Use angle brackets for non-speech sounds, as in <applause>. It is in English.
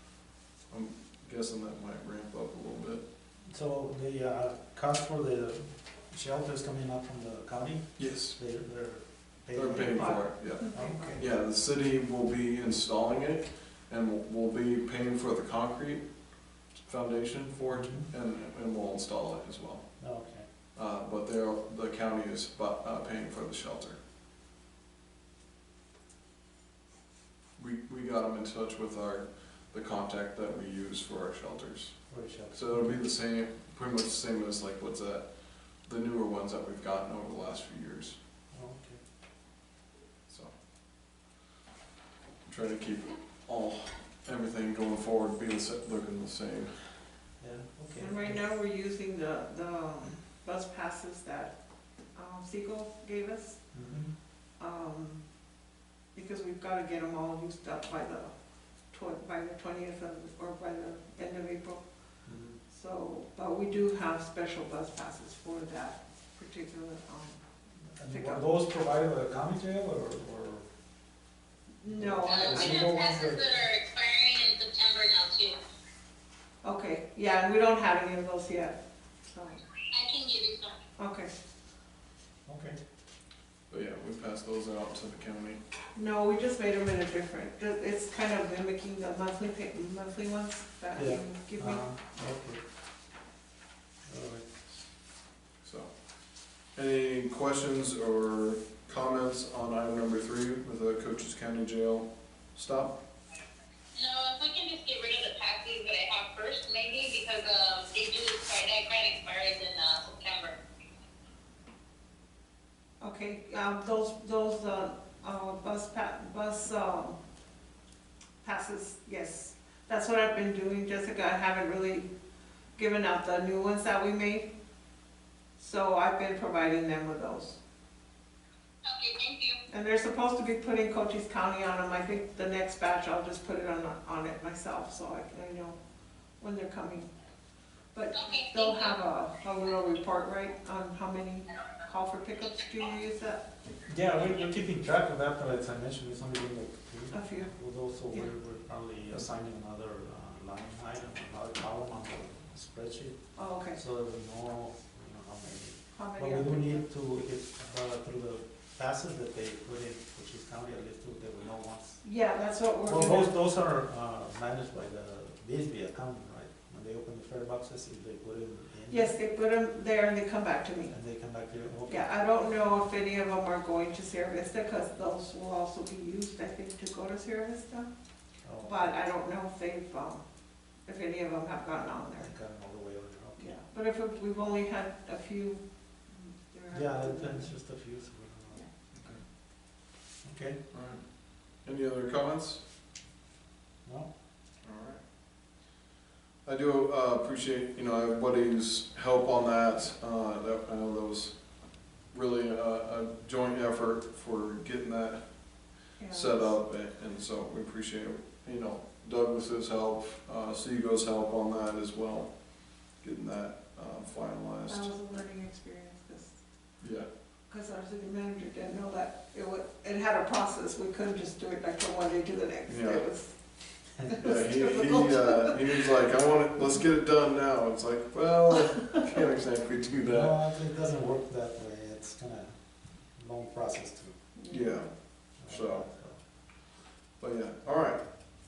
I'm guessing that might ramp up a little bit. So the uh, cost for the shelters coming up from the county, Yes. they're, they're. paid They're by- paying for it, yeah. Okay. Yeah, the city will be installing it and we'll- we'll be paying for the concrete foundation for it and, and we'll install it as well. Okay, Uh, but they're, the county is bu- uh, paying for the shelter. We, we got them in touch with our, the contact that we use for our shelters. for the shelter. So it'll be the same, pretty much the same as like what's that, the newer ones that we've gotten over the last few years, Okay. so. I'm Trying to keep all, everything going forward, be the, sa- looking the same. Yeah, okay. And right now, we're using the, the um, bus passes that um, Segal gave us, Mhm. um, because we've gotta get them all used up by the tw- by the twentieth of, or by the end of April. Mhm. So, but we do have special bus passes for that particular, um, And Pick were up. Mm-hmm. those provided by the county jail or, or? no, I, Is I it We go on have passes for- that are expiring in September now too. Okay, yeah, and we don't have any of those yet, so, I can give you some. okay. Okay. But yeah, we pass those out to the county. No, we just made them in a different, th- it's kind of mimicking the monthly pay, monthly ones that Yeah. you give me. Uh, Okay. All right. So, any questions or comments on item number three with the Cochise County Jail stop? No, if we can just get rid of the passes that I have first maybe because, um, they do expire, that grant expires in, uh, September. Okay, um, those, those, uh, uh, bus pa, bus, um, passes, yes. That's what I've been doing, Jessica, I haven't really given out the new ones that we made. So I've been providing them with those. Okay, thank you. And they're supposed to be putting Cochise County on them, I think the next batch, I'll just put it on, on it myself, so I can, I know when they're coming. But Okay, they'll thank you. have a, a little report, right, on how many call for pickups, do you use that, Yeah, we- we're keeping track of that, but as I mentioned, it's only been like three. a few? We'll also, Yeah. we're we're probably assigning another uh, line item, another column on the spreadsheet, Oh, okay, so that we know, you know, how many how But many? we are- do need to, if, uh, through the passes that they put in, which is county, at least two, that we know once. Yeah, that's what Well, we're those, gonna, those are, uh, managed by the BSB account, right? When they open the fare boxes, if they put it in. yes, they put them there and they come back to me. And they come back here, oh, okay. Yeah, I don't know if any of them are going to Sierra Vista, cause those will also be used, I think, to go to Sierra Vista. Oh, But I don't know if they've, um, if any of them have gotten I on there. got them all the way over, okay. Yeah, but if it- we've only had a few. mm, there have Yeah, been- that- that's just a few, so we don't know. Okay, Alright. Any other comments? no? Alright. I do uh, appreciate, you know, everybody's help on that. Uh, that, I know that was really a, a joint effort for getting that yeah. set up, and and so we appreciate, you know, Douglas's help, uh, Seago's help on that as well, getting that uh, That finalized. was a learning experience, cause, Yeah, 'cause our city manager didn't know that, it wa it had a process, we couldn't just do it like from one day to the next, Yeah. <laughs> it was. it was yeah, he, difficult. he, <laughs> uh, he was like, I want it, let's get it done now, it's like, well, can't exactly do that. No, it doesn't work that way, it's kinda long process to. uh, Yeah, So. but yeah, all right.